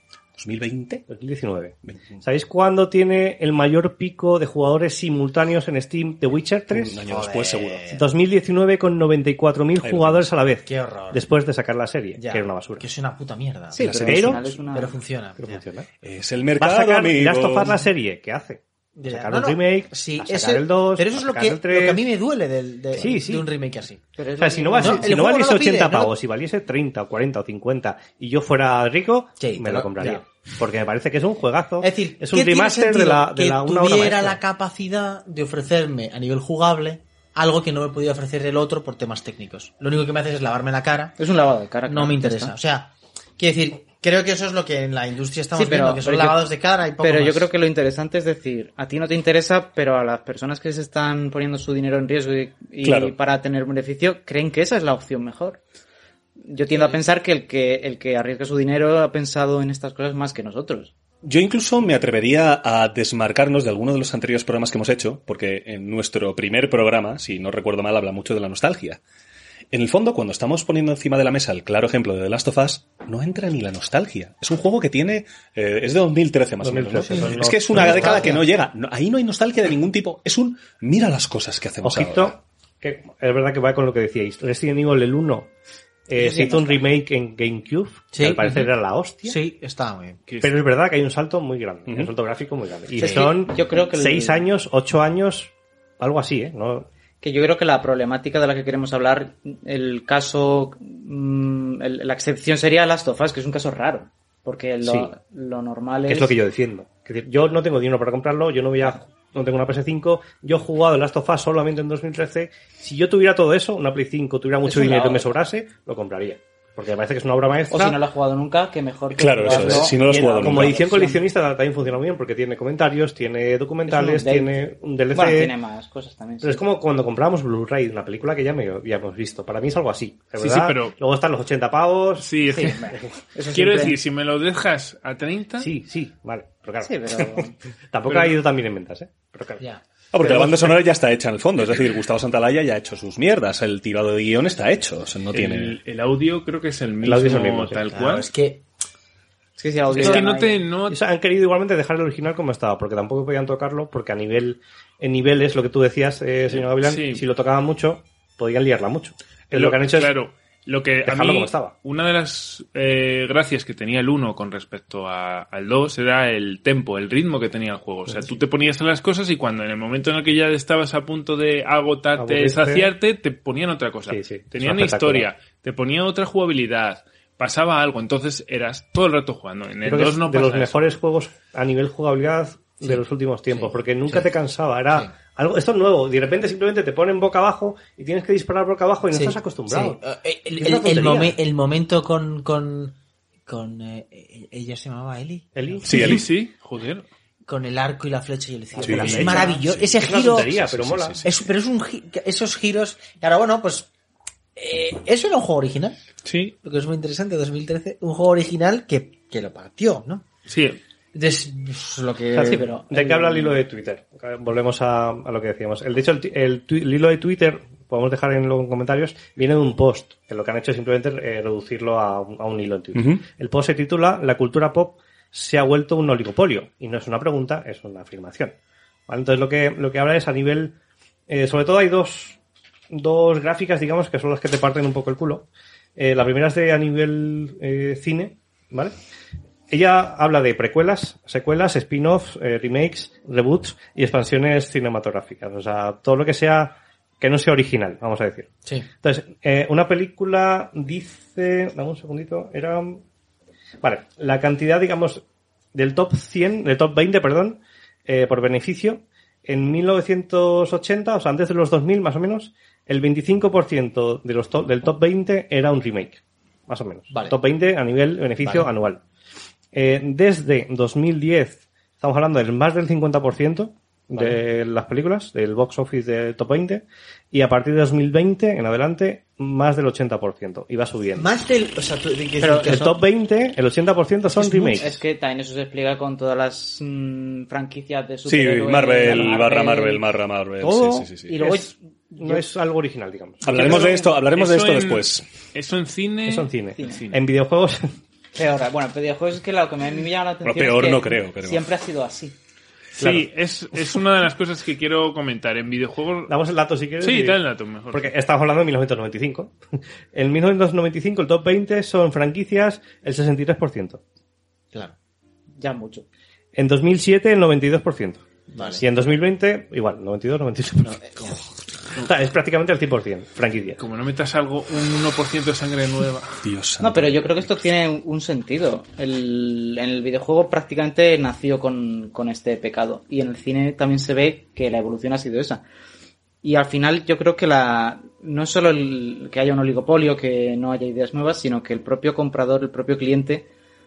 2020. 2019. ¿Sabéis cuándo tiene el mayor pico de jugadores simultáneos en Steam The Witcher 3? Un año después, seguro. 2019 con 94.000 Ahí lo jugadores a la vez. Qué horror. Después de sacar la serie, Ya, que era una basura. Que es una puta mierda. Sí, La pero, Pero- es una... Pero funciona. Pero funciona. Es el Va a mercado, sacar amigo. Last of Us la serie, ¿qué hace? Sacar no, un no, remake, sí, a sacar ese- el 2, pero eso es lo sacar que, el lo 3. que a mí me duele del- de, Sí, sí. de un remake así. Pero O sea, si que- no, No, si no valiese no lo pide, 80 no lo- pavos, si valiese 30 o 40 o 50 y yo fuera rico, Sí, me lo compraría. ya. Porque me parece que es un juegazo. Es decir, es un ¿qué tiene remaster de la, de que la una obra tuviera la capacidad de ofrecerme a nivel jugable algo que no me podía ofrecer el otro por temas técnicos. Lo único que me hace es lavarme la cara. Es un lavado de cara. No me interesa. O sea, quiero decir, creo que eso es lo que en la industria estamos Sí, pero- viendo, que son yo- lavados de cara y poco Pero yo creo que lo interesante es decir, a ti no te interesa, pero a las personas que se están poniendo su dinero en riesgo y, y Claro. para tener beneficio, creen que esa es la opción mejor. Yo tiendo a pensar que el que el que arriesga su dinero ha pensado en estas cosas más que nosotros. Yo incluso me atrevería a desmarcarnos de alguno de los anteriores programas que hemos hecho, porque en nuestro primer programa, si no recuerdo mal, habla mucho de la nostalgia. En el fondo, cuando estamos poniendo encima de la mesa el claro ejemplo de The Last of Us, no entra ni la nostalgia. Es un juego que tiene, eh, es de 2013 más o 2013, menos. ¿no? Es que es una década que no llega. No- ahí no hay nostalgia de ningún tipo. Es un, mira las cosas que hacemos ahora. Ojito, que es verdad que va con lo que decíais. Resident Evil el 1 eh, se hizo un remake en GameCube, Sí. que al parecer era la hostia. Sí, está muy bien. Pero es verdad que hay un salto muy grande, un salto gráfico muy grande. Y Sí, son yo creo que el- seis años, ocho años, algo así, ¿eh? No, Que yo creo que la problemática de la que queremos hablar, el caso, mm, el- la excepción sería Last of Us, que es un caso raro. Porque lo, Sí. lo normal que es... es lo que yo defiendo. Es decir, yo no tengo dinero para comprarlo, yo no voy a, no tengo una PS5, yo he jugado Last of Us solamente en 2013. Si yo tuviera todo eso, una Play 5, tuviera mucho dinero y me sobrase, lo compraría. Porque me parece que es una obra maestra. O si no lo has jugado nunca, que mejor que Claro, eso es. Si no lo has jugado como nunca. edición Versión. coleccionista también funciona muy bien porque tiene comentarios, tiene documentales, un tiene un DLC. Bueno, tiene más cosas también. Pero sí. es como cuando compramos Blu-ray, una película que ya, me, ya hemos visto. Para mí es algo así. Sí, sí, pero- Luego están los 80 pavos. Sí, es Sí, que- quiero siempre- decir, si me lo dejas a 30, Sí, sí, vale. Pero claro, Sí, pero... tampoco pero- ha ido tan bien en ventas, ¿eh? Pero claro. Ya. Ah, porque la banda sonora ya está hecha en el fondo. Es decir, Gustavo Santalaya ya ha hecho sus mierdas. El tirado de guion está hecho. O sea, no tiene... el, el audio creo que es el mismo, El audio es el mismo, sí. tal Claro, cual. es que Es que si el audio Es que no te... No, Y, o sea, han querido igualmente dejar el original como estaba, porque tampoco podían tocarlo, porque a nivel, en niveles, lo que tú decías, eh, señor Gavilán, Sí. si lo tocaban mucho, podían liarla mucho. Pero lo, que han hecho claro, lo que a mí, como estaba. una de las eh, gracias que tenía el 1 con respecto a- al 2 era el tempo, el ritmo que tenía el juego. O sea, tú te ponías a las cosas y cuando en el momento en el que ya estabas a punto de agotarte, Aburrirte. saciarte, te ponían otra cosa. Sí, sí, Tenían espectacular. historia, te ponía otra jugabilidad, pasaba algo, entonces eras todo el rato jugando. En el creo que 2 es no de pasa los eso. mejores juegos a nivel jugabilidad de los últimos tiempos, sí, porque nunca sí. te cansaba, era Sí. Algo, esto es nuevo, de repente simplemente te ponen boca abajo y tienes que disparar boca abajo y no Sí, estás acostumbrado. sí. Eh, El, Es una el- el tontería. momen- el momento con. con, con eh, eh, ella se llamaba Eli. Eli. Sí, Eli. sí, joder. Con el arco y la flecha y el. Sí, la es maravilloso. sí. Ese Es giro. tontería, pero sí, mola. sí, sí. es- pero es un gi- esos giros. Claro, bueno, pues. eh, eso era un juego original. Sí, Lo que es muy interesante, 2013. Un juego original que, que lo partió, ¿no? sí. Pues, lo que. Ah, sí, pero- ¿De qué habla el hilo de Twitter? Volvemos a, a lo que decíamos. El, de hecho, el, hilo de Twitter, podemos dejar en los comentarios, viene de un post, que lo que han hecho es simplemente eh, reducirlo a un, a un hilo en Twitter. El post se titula La cultura pop se ha vuelto un oligopolio. Y no es una pregunta, es una afirmación. ¿Vale? Entonces lo que, lo que habla es a nivel... eh, sobre todo hay dos, dos gráficas, digamos, que son las que te parten un poco el culo. Eh, la primera es de a nivel eh, cine, ¿vale? Ella habla de precuelas, secuelas, spin-offs, eh, remakes, reboots y expansiones cinematográficas. O sea, todo lo que sea, que no sea original, vamos a decir. Sí. Entonces, eh, una película dice, dame un segundito, era, vale, la cantidad, digamos, del top 100, del top 20, perdón, eh, por beneficio, en 1980, o sea, antes de los 2000 más o menos, el 25% de los top- del top 20 era un remake, más o menos. Vale. Top 20 a nivel beneficio Vale. anual. Eh, desde 2010, estamos hablando del más del 50% de las películas, del box office de top 20, y a partir de 2020 en adelante, más del 80%, y va subiendo. Más del. O sea, tú, de que- Pero El son- top 20, el 80% son Es mucho, remakes. Es que también eso se explica con todas las mm, franquicias de Sí, superhéroes. Marvel, de barra Marvel, barra Marvel. Todo Sí, sí, sí, sí. Y luego Es- no es algo original, digamos. Hablaremos de esto, hablaremos de esto en- después. Eso en cine. Eso en cine. Cine. En videojuegos, Peor. Bueno, pero videojuegos es que lo que a mí me llama la atención Bueno, peor es que no creo, pero- siempre ha sido así. Sí, es, es una de las cosas que quiero comentar. En videojuegos. damos el dato si quieres. Sí, y- da el dato mejor. Porque estamos hablando de 1995. En 1995 el top 20 son franquicias el 63%. Claro. Ya mucho. En 2007 el 92%. Vale. Y en 2020 igual, 92, 93%. O sea, es prácticamente el 100% franquicia. Como no metas algo, un 1% de sangre nueva. Dios. No, pero yo creo que esto tiene un sentido. El, en el videojuego prácticamente nació con, con este pecado. Y en el cine también se ve que la evolución ha sido esa. Y al final yo creo que la no es solo el, que haya un oligopolio, que no haya ideas nuevas, sino que el propio comprador, el propio cliente,